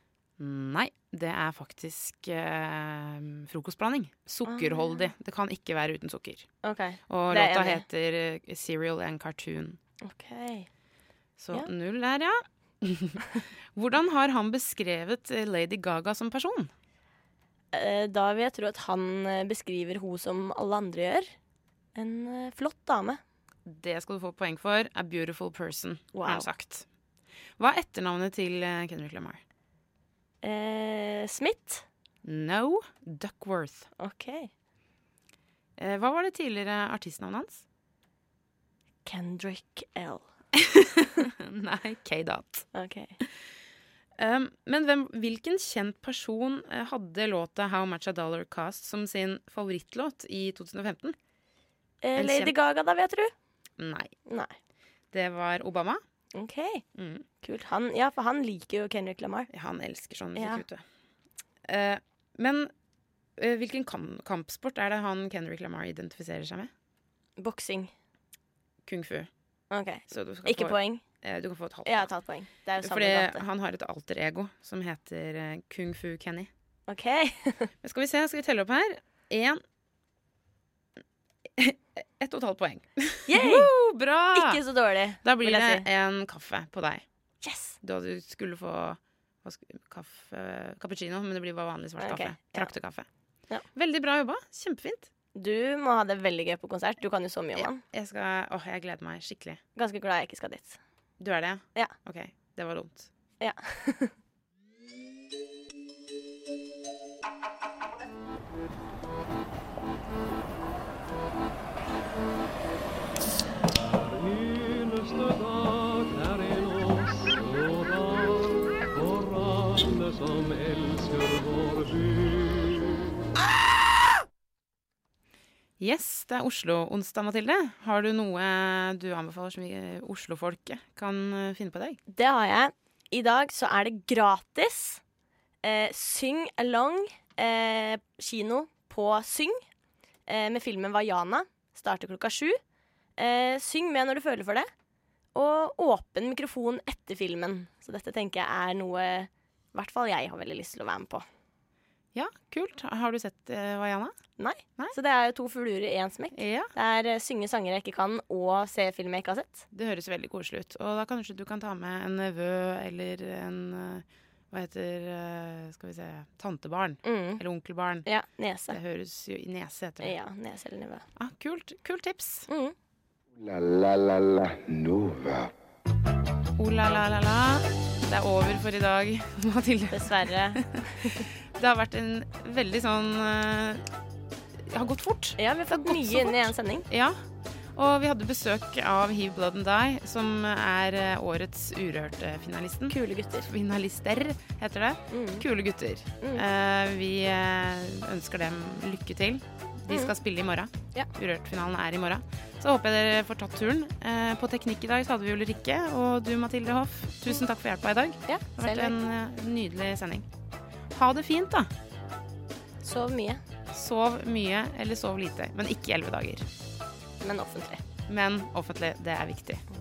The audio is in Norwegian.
Nei, det er faktisk eh, frokostblanding. Sukkerholdig. Det kan ikke være uten sukker. OK. Og det er jeg låta enig i. heter eh, 'Serial and Cartoon'. Ok. Så Ja. null der, ja. Hvordan har han beskrevet eh, Lady Gaga som person? Eh, Da vil jeg tro at han eh, beskriver hun som alle andre gjør. En eh, flott dame. det skal du få poeng for, A Beautiful Person, Wow. har han sagt. Hva er etternavnet til eh, Kendrick Lamar? Eh, Smith? No. Duckworth. Ok. Eh, hva var det tidligere artistnavnet hans? Kendrick L. Nei, K-Dot. Ok. Eh, Um, men hvem, hvilken kjent person eh, hadde låta How Much A Dollar Cost som sin favorittlåt i 2015? Eh, En Lady kjem- Gaga, da, vet du? Nei. Nei. Det var Obama. Mm. Ok. Kult. Han, ja, for han liker jo Kendrick Lamar. Han elsker sånn Ja. musikk, vet du. Eh, men eh, hvilken kam kampsport er det han Kendrick Lamar identifiserer seg med? Boksing. Kung fu. Ok. Så du skal Ikke få- poeng. eh, du kan få et halvt. Jeg har tatt poeng. Det er jo samme Fordi gate. han har et alter ego som heter eh, Kung Fu Kenny. Ok. Men skal vi se, skal vi telle opp her? Én Ett og et halvt poeng. Oh, Woo, bra! Ikke så dårlig, Da blir vil det jeg si. en kaffe på deg. Yes! Da du skulle få hva sk- kaffe, cappuccino, men det blir bare vanlig svart Ok, kaffe. ja. Traktekaffe. Veldig bra jobba. Kjempefint. Du må ha det veldig gøy på konsert. Du kan jo så mye om han. Jeg, skal, åh, jeg gleder meg skikkelig. Ganske glad jeg ikke skal dit. Du er det? Ja. OK. Det var dumt. Ja. Yes, det er Oslo-onsdag, Mathilde. Har du noe du anbefaler som vi Oslo-folket kan eh, finne på i dag? Det har jeg. I dag så er det gratis. Eh, syng along eh, kino på Syng eh, med filmen Vaiana. Starter klokka sju. Eh, syng med når du føler for det. Og åpen mikrofon etter filmen. Så dette tenker jeg er noe i hvert fall jeg har veldig lyst til å være med på. Ja, kult. Har du sett eh, Vaiana? Nei. Så det er jo to fluer i én smekk. Det er eh, synge sanger jeg ikke kan, og se film jeg ikke har sett. Det høres veldig koselig ut. Og da kanskje du kan ta med en nevø eller en eh, Hva heter eh, Skal vi se Tantebarn. Mm. Eller onkelbarn. Ja, nese. Det høres jo Nese heter det. Ja, nese eller nevø. Mm. Ah, kult, kult tips. La la la la Nova. Oh la la la la. Det er over for i dag, Mathilde. Dessverre. det har vært en veldig sånn eh, Det har gått fort. Ja, vi har fått mye inn i en sending. Ja. Og vi hadde besøk av Hiv Blood and Die, som er eh, årets Urørte-finalisten. Kule gutter. Mm. Finalister, heter det. Kule gutter. Eh, vi eh, ønsker dem lykke til. De skal Mm. spille i morgen. Ja. Urørt-finalen er i morgen. Så håper jeg dere får tatt turen. Eh, på teknikk i dag så hadde vi Ulrikke og du, Mathilde Hoff. Tusen takk for hjelpa i dag. Ja, det har vært selv en eh, nydelig sending. Ha det fint, da. Sov mye. Sov mye eller sov lite, men ikke i elleve dager. Men offentlig. Men offentlig, det er viktig.